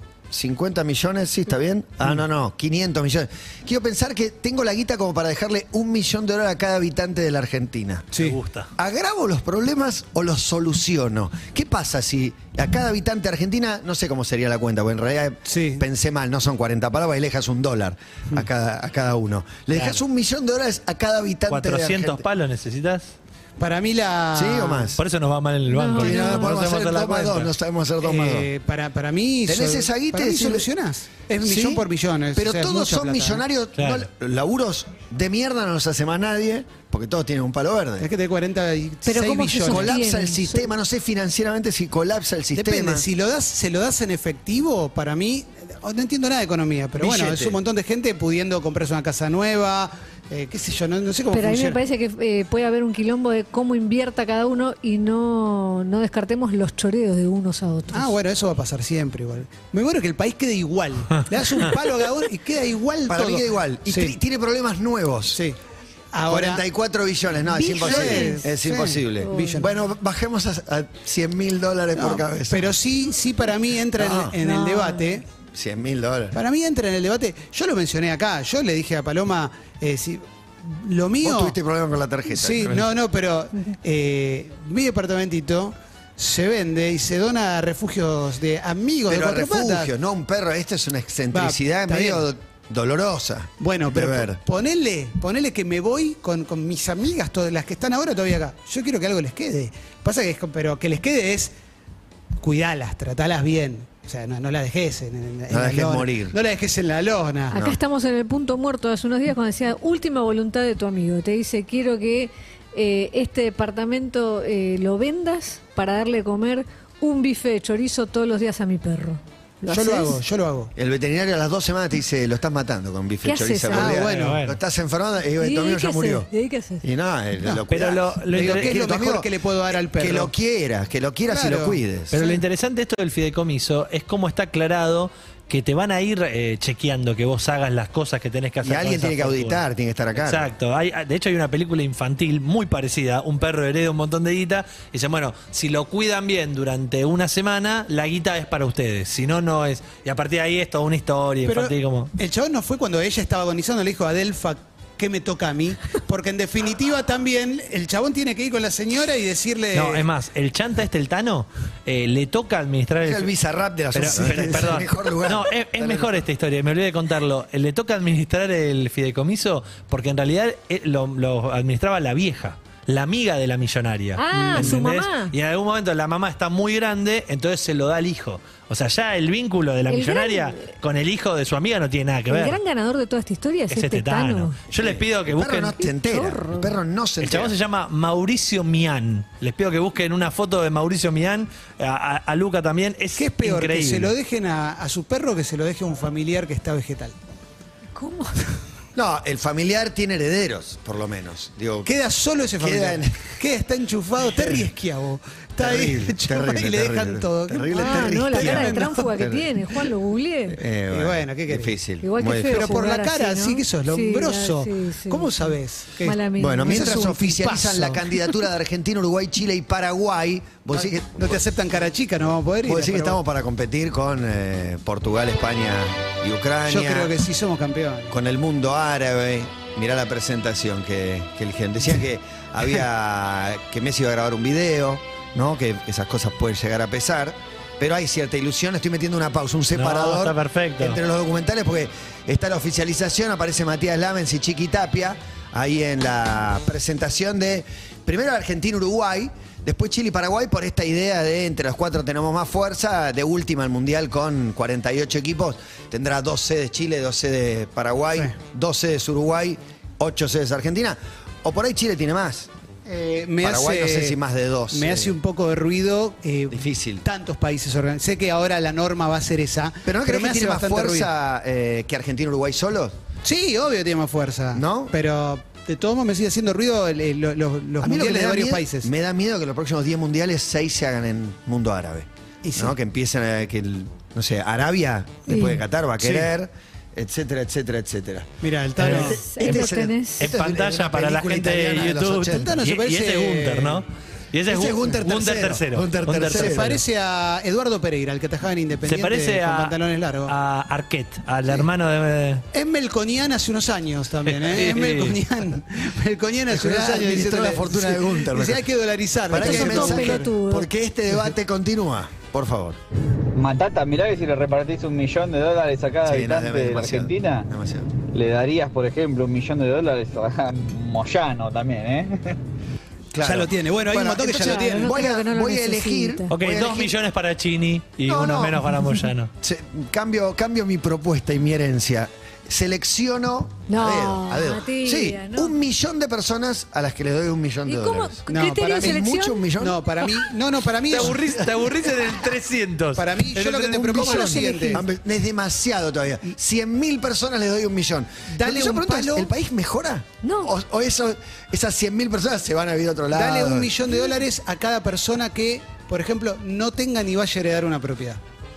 50 millones, ¿sí está bien? Ah, Mm. no, no, 500 millones. Quiero pensar que tengo la guita como para dejarle un millón de dólares a cada habitante de la Argentina. Me gusta. ¿Agravo los problemas o los soluciono? ¿Qué pasa si a cada habitante de Argentina, no sé cómo sería la cuenta, porque en realidad Sí. pensé mal, no son 40 palabras, y le dejas un dólar a cada, a cada uno. Le dejas un millón de dólares a cada habitante de 400 Argentina. palos necesitas. Para mí la. ¿Sí o Ah, más? Por eso nos va mal en el banco. No, Sí, ¿viste? no, no, podemos sabemos hacer la dos más cuenta. dos, no sabemos hacer dos más dos. Eh, para, para mí. Tenés sol- esa guita para y mí decirle- solucionás. Es millón Sí, por millón. es- Pero o sea, es todos mucha son plata, ¿eh? millonarios. Claro. no- laburos de mierda no los hace más nadie, porque todos tienen un palo Es verde. que te 46 Pero ¿cómo se billones. sostiene? Colapsa el tienen, sistema, no sé financieramente si colapsa el sistema. Depende, si lo das, se lo das en efectivo, para mí, oh, no entiendo nada de economía, pero bueno, Billete. es un montón de gente pudiendo comprarse una casa nueva, eh, qué sé yo, no, no sé cómo Pero a mí me funciona. parece que eh, puede haber un quilombo de cómo invierta cada uno y no, no descartemos los choreos de unos a otros. Ah, bueno, eso va a pasar siempre igual. Me muero que el país quede igual. Le das un palo a cada uno y queda igual Para todo. mí queda igual. Y Sí, tri- tiene problemas nuevos. sí. Ahora, 44 billones, no, es Billones. imposible. Es Sí. Oh. imposible. Billones. Bueno, bajemos a, a 100 mil dólares no, por cabeza. pero sí, sí para mí entra en- No. en, el No. debate 100 mil dólares. Para mí entra en el debate. Yo lo mencioné acá. Yo le dije a Paloma, eh, si, lo mío. Vos tuviste problemas con la tarjeta. Sí, no, no, pero eh, mi departamentito se vende y se dona a refugios de amigos Pero a de cuatro refugio, patas. no un perro. Esto es una Va, excentricidad está medio bien. do- dolorosa. Bueno, de pero ver. po- ponele, ponele que me voy con, con mis amigas, todas las que están ahora todavía acá. Yo quiero que algo les quede. Pasa que es, con- pero que les quede es cuidalas, tratalas bien. O sea, no, no la dejes en, en- en la dejes lona. morir. No la dejes en la lona. Acá estamos en el punto muerto de hace unos días cuando decía última voluntad de tu amigo. Te dice, quiero que eh, este departamento eh, lo vendas para darle comer un bife de chorizo todos los días a mi perro. Yo haces? lo hago, yo lo hago. El veterinario a las dos semanas te dice, lo estás matando con bife ¿Qué y chorizo. haces? por Ah, día. bueno, bueno. Lo estás enfermando y ¿Y tu amigo qué ya haces? murió. ¿Y ahí qué haces? Y no, eh, No, lo pero cuidás. lo- lo Le digo, inter- ¿qué es lo mejor que le puedo dar al Que perro? lo quieras, que lo quieras y Claro. lo cuides. Pero lo interesante de esto del fideicomiso es cómo está aclarado que te van a ir eh, chequeando que vos hagas las cosas que tenés que hacer. y con alguien esa tiene que fortuna. auditar, tiene que estar acá. Exacto. Hay- ah, de hecho, hay una película infantil muy parecida. Un perro hereda un montón de guita. Y dicen, bueno, si lo cuidan bien durante una semana, la guita es para ustedes. Si no, no es. Y a partir de ahí es toda una historia Pero infantil como... El chabón no fue cuando ella estaba agonizando, le dijo Adelfa, qué me toca a mí. Porque en definitiva también el chabón tiene que ir con la señora y eh, decirle. No, es más, el chanta este, el Tano, eh, le toca administrar Es el Bizarrap de la Pero, sociedad. pero, Es el perdón. mejor lugar. No, es, es Dale, mejor esta historia, me olvidé de contarlo. Le toca administrar el fideicomiso porque en realidad eh, lo, lo administraba la vieja. La amiga de la millonaria. Ah, su mamá. Y en algún momento la mamá está muy grande, entonces se lo da al hijo. O sea, ya el vínculo de la El millonaria con el hijo de su amiga no tiene nada que ver. El gran ganador de toda esta historia es, es este Tano. Yo les pido que El perro busquen. no se entera. El perro no se El entera. chabón se llama Mauricio Mian. Les pido que busquen una foto de Mauricio Mian. A, a- a Luca también. Es ¿Qué es peor? increíble. ¿Que se lo dejen a, a su perro o que se lo deje a un familiar que está vegetal? ¿Cómo? No, el familiar tiene herederos, por lo menos. Digo, Queda solo ese familiar. Queda Queda, en- está enchufado. Terry Esquiavo. Está Terrible, ahí chupa terrible, y le dejan terrible. todo. Terrible, Ah, Ah, terrible. no, la cara de Tremendo. tránfuga que tiene. Juan, lo googleé. Eh, Y bueno, ¿qué querés? Difícil. Igual que muy feo. difícil. Pero por la jugar cara, así, sí, ¿no? que sos Sí, la- lombroso. sí, sí. ¿Cómo sabés? que- Mala mía. Bueno, Ese mientras es un oficializan tipazo. la candidatura de Argentina, Uruguay, Chile y Paraguay, vos decís que, No te aceptan cara chica, no vamos a poder ir. vos decís que pero estamos para competir con eh, Portugal, España y bueno, Ucrania. Yo creo que sí somos campeones. Con el mundo árabe. Mirá la presentación que, que eligieron. Decían que había que Messi iba a grabar un video, ¿no? Que esas cosas pueden llegar a pesar. Pero hay cierta ilusión, estoy metiendo una pausa, un separador está perfecto. entre los documentales porque está la oficialización, aparece Matías Lamens y Chiqui Tapia ahí en la presentación de primero Argentina-Uruguay, después Chile y Paraguay por esta idea de entre los cuatro tenemos más fuerza, de última el Mundial con 48 equipos, tendrá dos sedes Chile, dos sedes Paraguay, Sí. dos sedes Uruguay, ocho sedes Argentina, o por ahí Chile tiene más. Eh, me Paraguay hace, no sé si más de dos, Me eh. hace un poco de ruido. eh, Difícil. Tantos países organizados. Sé que ahora la norma va a ser esa. Pero no crees me que hace tiene más bastante fuerza eh, que Argentina-Uruguay solos? ruido. Sí, obvio tiene más fuerza. ¿No? Pero de todos modos me sigue haciendo ruido el- el- los, los A mí lo que mundiales me de da varios miedo- países. Me da miedo que los próximos 10 mundiales 6 se hagan en mundo árabe. Y sí. ¿no? Que empiecen a, que el- no sé, Arabia, después de Qatar, va a Sí. querer, etcétera, etcétera, etcétera. Mira, el Tano. Eh, Ahí lo el- Este tenés. en esto es pantalla una para la película gente de italiana los YouTube. 80. Tano se y, y parece- ese es Gunter, ¿no? Y ese, Ese es Gun- Gunter tercero. Gunter Gunter tercero. Se tercero. parece a Eduardo Pereira, el que atajaba en Independiente Se parece con a, pantalones largos. a Arquette, al hermano de... Es Melconian hace unos años también, ¿eh? Es Sí. Melconian. Melconian hace unos Jurado años administró la fortuna de Gunter, Dice, mejor. hay que dolarizar. Para Estos que son todos mensaje, pelotudos. porque este debate continúa, por favor. Matata, mirá que si le repartís un millón de dólares a cada Sí, no, habitante Ah, de la demasiado, Argentina, demasiado. le darías, por ejemplo, un millón de dólares a Moyano también, ¿eh? Claro. Ya lo tiene. Bueno, hay un montón que ya entonces lo tiene. Voy Claro, a, no creo que no lo voy a elegir. necesita. Ok, voy a dos elegir- millones para Chini y No, uno no. menos para Moyano. Se- cambio, cambio mi propuesta y mi herencia. Selecciono No, a dedo. a dedo. Matías, sí, no. un millón de personas a las que le doy un millón ¿Y de cómo? dólares. No, ¿Criterio para de mí ¿Es selección? mucho un millón? No, para mí, no, no, para mí Te es- aburrís, te aburrís en el 300. Para mí, En yo el lo que te 300. propongo es lo millón. siguiente. Sí. Ambe- Es demasiado todavía. 100 mil personas les doy un millón. Dale Lo que yo un pregunto es, palo. ¿El país mejora? No. ¿O, o eso- esas 100 mil personas se van a vivir a otro lado? Dale un millón de dólares a cada persona que, por ejemplo, no tenga ni vaya a heredar una propiedad.